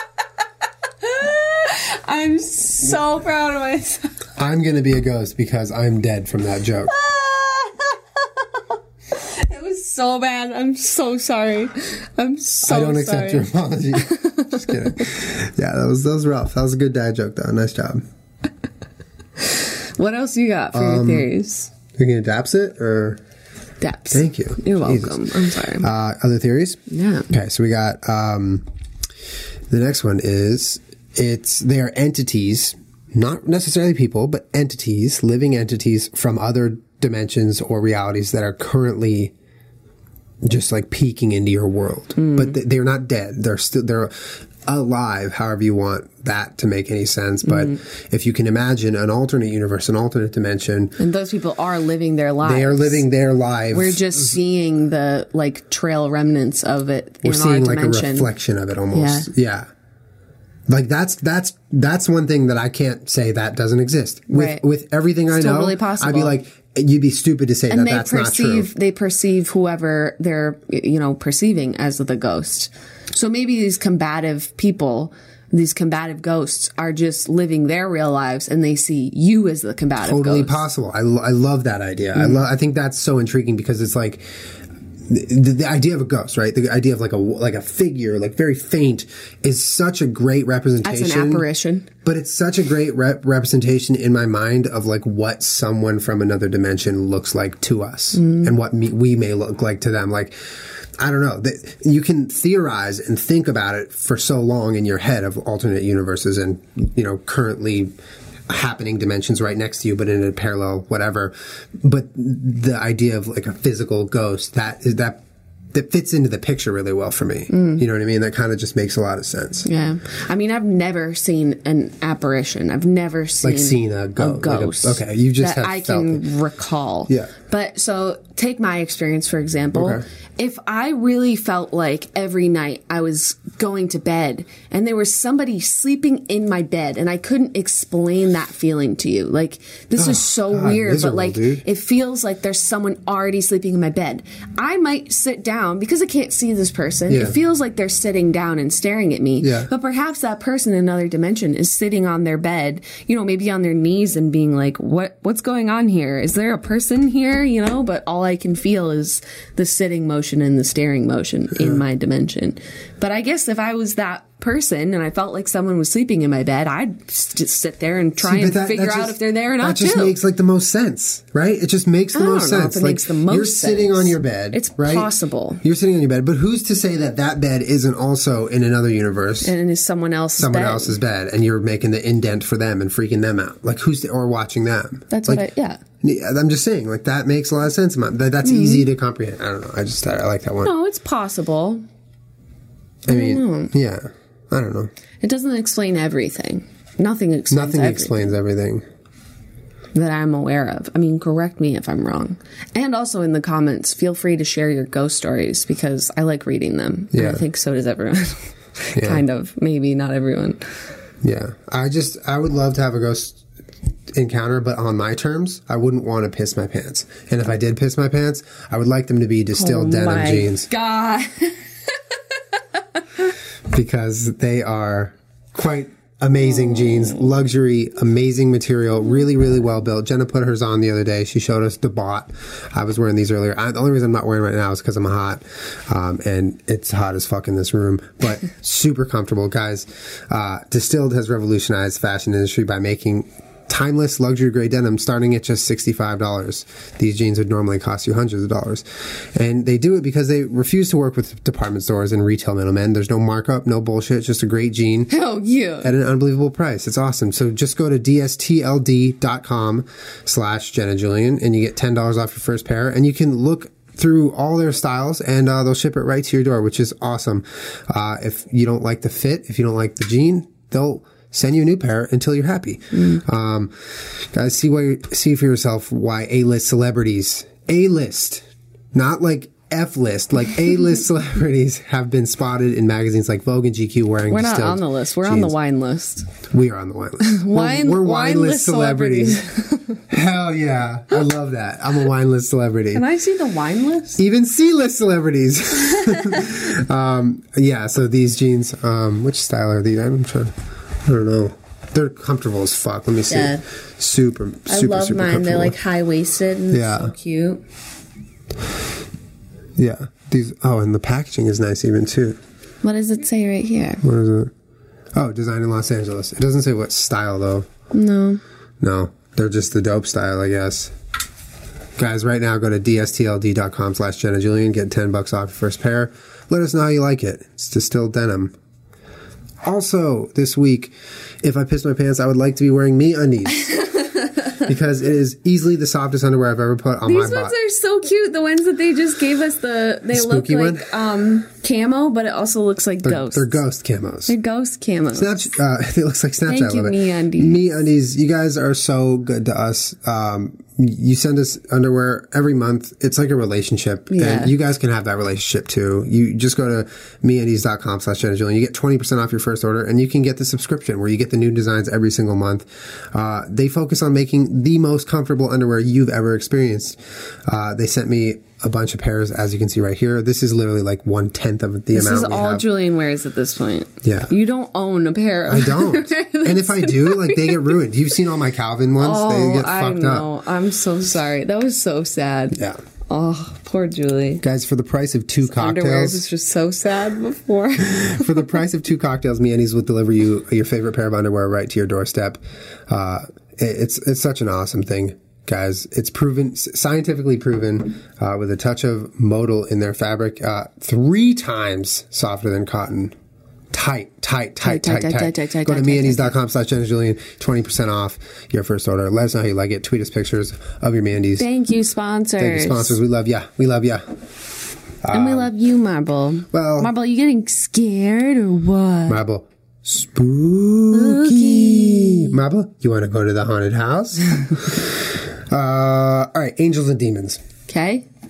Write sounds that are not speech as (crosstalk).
I'm so proud of myself. (laughs) I'm gonna be a ghost because I'm dead from that joke. It was so bad. I'm so sorry. I'm so I don't sorry. accept your (laughs) apology. Just kidding. Yeah, that was that was rough. That was a good dad joke though. Nice job. What else you got for Um, your theories? We can adapt it or Depths. thank you. You're Jesus. welcome. I'm sorry. Uh, other theories? Yeah. Okay, so we got um, the next one is it's they are entities, not necessarily people, but entities, living entities from other dimensions or realities that are currently just like peeking into your world, Hmm. but th- they're not dead. They're still they're alive. However you want that to make any sense, but Hmm. if you can imagine an alternate universe, an alternate dimension, and those people are living their lives. they are living their lives. We're just seeing the like trail remnants of it we're in seeing our like a dimension. reflection of it almost yeah. like that's that's that's one thing that i can't say that doesn't exist with Right. with everything i know totally i'd be possible. like you'd be stupid to say that and they that's perceive not true they perceive whoever they're you know perceiving as the ghost. So maybe these combative people, these combative ghosts, are just living their real lives, and they see you as the combative totally ghost. possible I, lo- I love that idea Mm. i love i think that's so intriguing because it's like the, the idea of a ghost, right? The idea of like a like a figure, like very faint, is such a great representation. That's an apparition. But it's such a great rep- representation in my mind of like what someone from another dimension looks like to us and what me- we may look like to them. Like, I don't know. That you can theorize and think about it for so long in your head of alternate universes and, you know, currently happening dimensions right next to you, but in a parallel whatever. But the idea of like a physical ghost that is that. That fits into the picture really well for me. You know what I mean? That kind of just makes a lot of sense. Yeah, I mean, I've never seen an apparition. I've never seen Like seeing a go- like a- ghost. okay, you just that have I felt can recall. Yeah. but so take my experience for example. Okay. If I really felt like every night I was going to bed and there was somebody sleeping in my bed and I couldn't explain that feeling to you, like this is so Ah, God, weird, but miserable, like dude. it feels like there's someone already sleeping in my bed. I might sit down because I can't see this person. Yeah. It feels like they're sitting down and staring at me. Yeah. But perhaps that person in another dimension is sitting on their bed, you know, maybe on their knees and being like, "What what's going on here? Is there a person here?" You know, but all I can feel is the sitting motion and the staring motion in my dimension. But I guess if I was that person and I felt like someone was sleeping in my bed, I'd s- just sit there and try See, and but that- figure that out just- if they're there or That not just too. makes like the most sense, right? It just makes the I don't most know if sense. it like makes the most you're sitting sense. on your bed. It's right? possible. You're sitting on your bed, but who's to say that that bed isn't also in another universe, and is someone else's someone bed. else's bed, and you're making the indent for them and freaking them out? Like who's or watching them? That's like, what I, yeah. Mm-hmm. I, am just saying, like that makes a lot of sense. That, that's easy to comprehend. I don't know. I just I like that one. No, it's possible. I mean, yeah. I don't know. It doesn't explain everything. Nothing explains Nothing everything explains everything. that I'm aware of. I mean, correct me if I'm wrong. And also in the comments, feel free to share your ghost stories because I like reading them. And Yeah. (laughs) I think so does everyone. kind of, maybe not everyone. Yeah. I just, I would love to have a ghost encounter, but on my terms. I wouldn't want to piss my pants. And if I did piss my pants, I would like them to be distilled denim Oh My jeans God. (laughs) because they are quite amazing jeans, luxury, amazing material, really, really well built. Jenna put hers on the other day. She showed us the bot. I was wearing these earlier. I, the only reason I'm not wearing right now is because I'm hot, um, and it's hot as fuck in this room, but super comfortable, guys. Uh, Distilled has revolutionized fashion industry by making timeless luxury gray denim starting at just $65. These jeans would normally cost you hundreds of dollars. And they do it because they refuse to work with department stores and retail middlemen. There's no markup, no bullshit, it's just a great jean Oh, you. at an unbelievable price. It's awesome. So just go to dstld.com slash Jenna Julian and you get $10 off your first pair and you can look through all their styles and uh, they'll ship it right to your door, which is awesome. Uh, if you don't like the fit, if you don't like the jean, they'll send you a new pair until you're happy. Mm. Um, guys, see why, see for yourself why A-list celebrities, A-list, not like F list, like A (laughs) list celebrities have been spotted in magazines like Vogue and GQ wearing. We're not distilled on the list. We're on the jeans. wine list. We are on the wine (laughs) list. Wine- we're, we're wine wineless list celebrities. (laughs) Hell yeah. I love that. I'm a wineless celebrity. Can I see the wine list? Even C list (laughs) celebrities. (laughs) um, yeah, so these jeans, um, which style are these? I'm trying, I don't know. They're comfortable as fuck. Let me see. Yeah. Super, super, I love super mine. They're comfortable. like high waisted and Yeah. so cute. yeah. These, oh, and the packaging is nice even too. What does it say right here? What is it? Oh, designed in Los Angeles. It doesn't say what style though. No. No, they're just the dope style, I guess. Guys, right now go to dstld.com slash Jenna Julian, get 10 bucks off your first pair. Let us know how you like it. It's distilled denim. Also, this week, if I piss my pants, I would like to be wearing me (laughs) undies. because it is easily the softest underwear I've ever put on These my ones body. are so cute. The ones that they just gave us the they spooky look one? like um camo, but it also looks like ghosts. They're ghost camos. They're ghost camos. Snapchat. Uh, (laughs) it looks like Snapchat. Thank I you, love it. MeUndies. MeUndies, You guys are so good to us. Um, you send us underwear every month. It's like a relationship. Yeah. And you guys can have that relationship too. You just go to meundies.com slash Jenna Julian. You get 20% off your first order and you can get the subscription where you get the new designs every single month. Uh, they focus on making the most comfortable underwear you've ever experienced. Uh, they sent me a bunch of pairs, as you can see right here. This is literally like one tenth of the this amount is we all have. Julian wears at this point. Yeah. You don't own a pair of I (laughs) don't. and if I do, like they get ruined. You've seen all my Calvin ones; they Oh, get I fucked up. know. I'm so sorry. That was so sad. Yeah, Oh, poor Julie. guys, for the price of two Underwear cocktails, was just so sad before. (laughs) for the price of two cocktails, Meandy's will deliver you your favorite pair of underwear right to your doorstep. Uh, it- it's it's such an awesome thing. Guys, it's proven, scientifically proven, uh, with a touch of modal in their fabric, uh, three times softer than cotton. Tight, tight, tight, tight, tight. tight, tight, tight, Go to tight, tight, meandies.com. com slash Jenna Julian, 20% off your first order. Let us know how you like it. Tweet us pictures of your Mandy's. Thank you, sponsors. Thank you, sponsors. We love ya. We love ya. And we love you, Marble. well- Marble, you getting scared or what? Marble. Spooky. Marble, you want to go to the haunted (laughs) house? uh, all right, angels and demons. Okay.